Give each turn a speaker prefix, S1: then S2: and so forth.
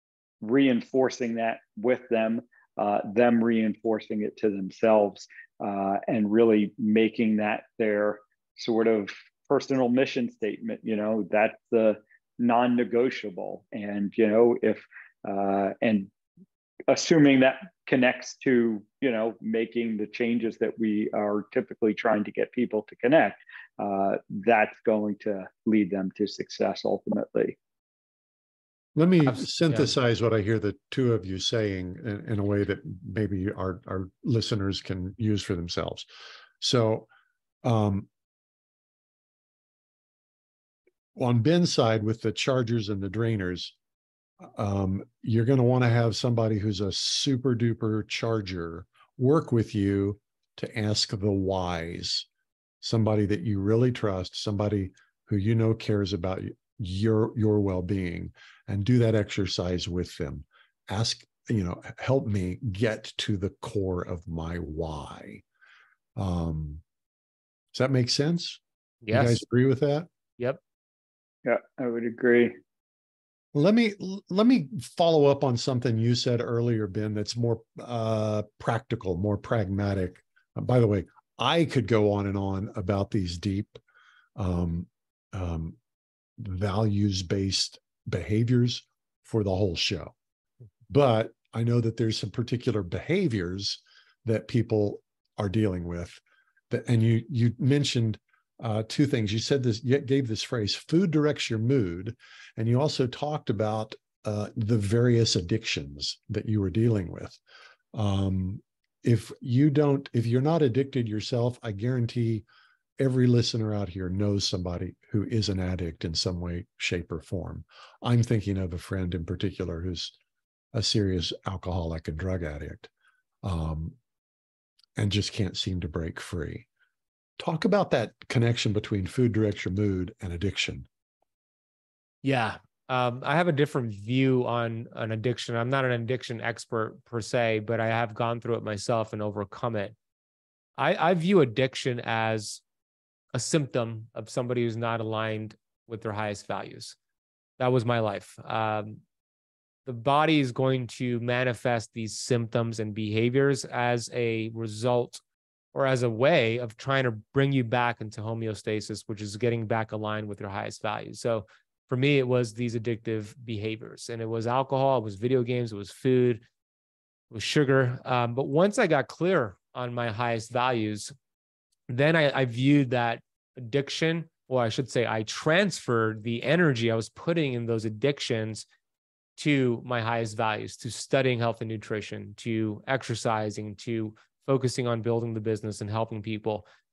S1: reinforcing that with them uh, them reinforcing it to themselves uh, and really making that their sort of personal mission statement. You know, that's the non-negotiable, and you know if uh, and assuming that connects to you know making the changes that we are typically trying to get people to connect uh, that's going to lead them to success ultimately
S2: let me synthesize yeah. what i hear the two of you saying in, in, a way that maybe our, our listeners can use for themselves so um, on ben's side with the chargers and the drainers um, you're going to want to have somebody who's a super duper charger work with you to ask the whys. Somebody that you really trust somebody who you know cares about your your well-being and do that exercise with them. Ask you know help me get to the core of my why. Um does that make sense?
S3: Yes
S2: you guys agree with that?
S3: Yep.
S1: Yeah i would agree
S2: let me let me follow up on something you said earlier, Ben. That's more uh, practical, more pragmatic. Uh, by the way, I could go on and on about these deep um, um, values-based behaviors for the whole show, but I know that there's some particular behaviors that people are dealing with. That, and you you mentioned uh, two things. You said this, you gave this phrase, food directs your mood. And you also talked about uh, the various addictions that you were dealing with. Um, if you don't, if you're not addicted yourself, I guarantee every listener out here knows somebody who is an addict in some way, shape, or form. I'm thinking of a friend in particular who's a serious alcoholic and drug addict um, and just can't seem to break free. Talk about that connection between food direction, mood, and addiction.
S3: Yeah. Um, I have a different view on an addiction. I'm not an addiction expert per se, but I have gone through it myself and overcome it. I, I view addiction as a symptom of somebody who's not aligned with their highest values. That was my life. Um, the body is going to manifest these symptoms and behaviors as a result or as a way of trying to bring you back into homeostasis, which is getting back aligned with your highest values. So for me, it was these addictive behaviors, and it was alcohol, it was video games, it was food, it was sugar. Um, but once I got clear on my highest values, then I, I viewed that addiction, or I should say, I transferred the energy I was putting in those addictions to my highest values, to studying health and nutrition, to exercising, to focusing on building the business and helping people.